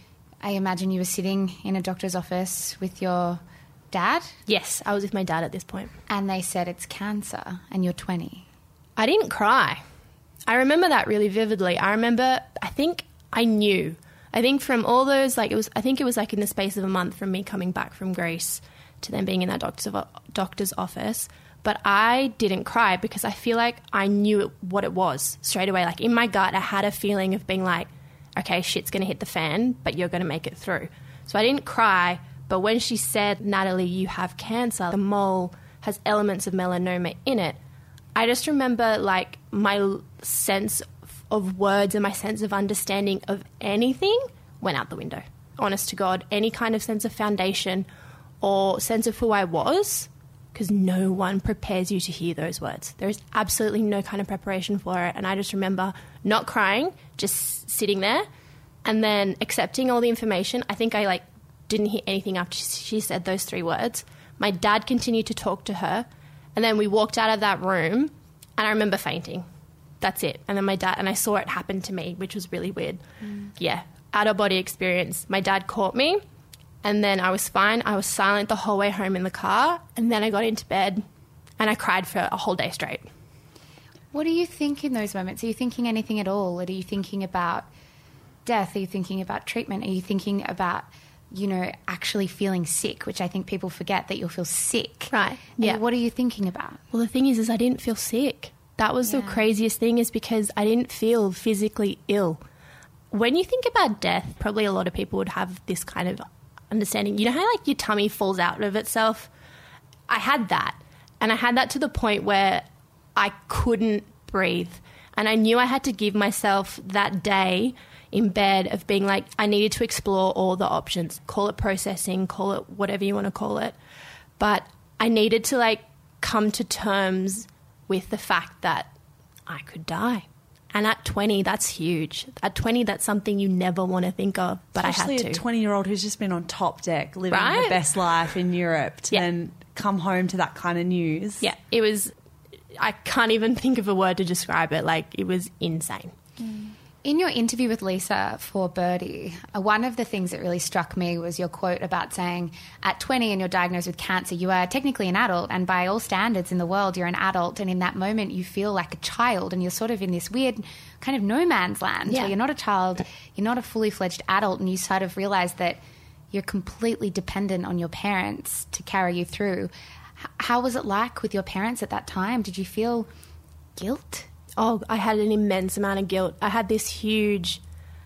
I imagine you were sitting in a doctor's office with your dad Yes, I was with my dad at this point. and they said it's cancer and you're 20. I didn't cry. I remember that really vividly. I remember, I think I knew. I think from all those, like, it was, I think it was like in the space of a month from me coming back from Greece to then being in that doctor's, doctor's office. But I didn't cry because I feel like I knew it, what it was straight away. Like, in my gut, I had a feeling of being like, okay, shit's going to hit the fan, but you're going to make it through. So I didn't cry. But when she said, Natalie, you have cancer, the mole has elements of melanoma in it, I just remember like my sense of words and my sense of understanding of anything went out the window. Honest to God, any kind of sense of foundation or sense of who I was, because no one prepares you to hear those words. There is absolutely no kind of preparation for it. And I just remember not crying, just sitting there and then accepting all the information. I think I like didn't hear anything after she said those three words. My dad continued to talk to her, and then we walked out of that room, and I remember fainting. That's it. And then my dad and I saw it happen to me, which was really weird. Mm. Yeah, out of body experience. My dad caught me, and then I was fine. I was silent the whole way home in the car, and then I got into bed, and I cried for a whole day straight. What do you think in those moments? Are you thinking anything at all? Or are you thinking about death? Are you thinking about treatment? Are you thinking about, you know, actually feeling sick, which I think people forget that you'll feel sick. Right, And yeah. What are you thinking about? Well, the thing is, is I didn't feel sick. That was the craziest thing, is because I didn't feel physically ill. When you think about death, probably a lot of people would have this kind of understanding. You know how like your tummy falls out of itself. I had that, and I had that to the point where I couldn't breathe, and I knew I had to give myself that day in bed of being like I needed to explore all the options. Call it processing, call it whatever you want to call it, but I needed to like come to terms with the fact that I could die. And at 20, that's huge. At 20, that's something you never want to think of, but Especially I had a to. 20 year old who's just been on top deck, living Right? the best life in Europe, to Yeah. then come home to that kind of news. yeah, it was, I can't even think of a word to describe it. Like, it was insane. Mm. In your interview with Lisa for Birdie, uh, one of the things that really struck me was your quote about saying, at 20 and you're diagnosed with cancer, you are technically an adult, and by all standards in the world, you're an adult. And in that moment, you feel like a child, and you're sort of in this weird kind of no man's land Yeah. where you're not a child, you're not a fully fledged adult, and you sort of realize that you're completely dependent on your parents to carry you through. How was it like with your parents at that time? Did you feel guilt? Oh, I had an immense amount of guilt. I had this huge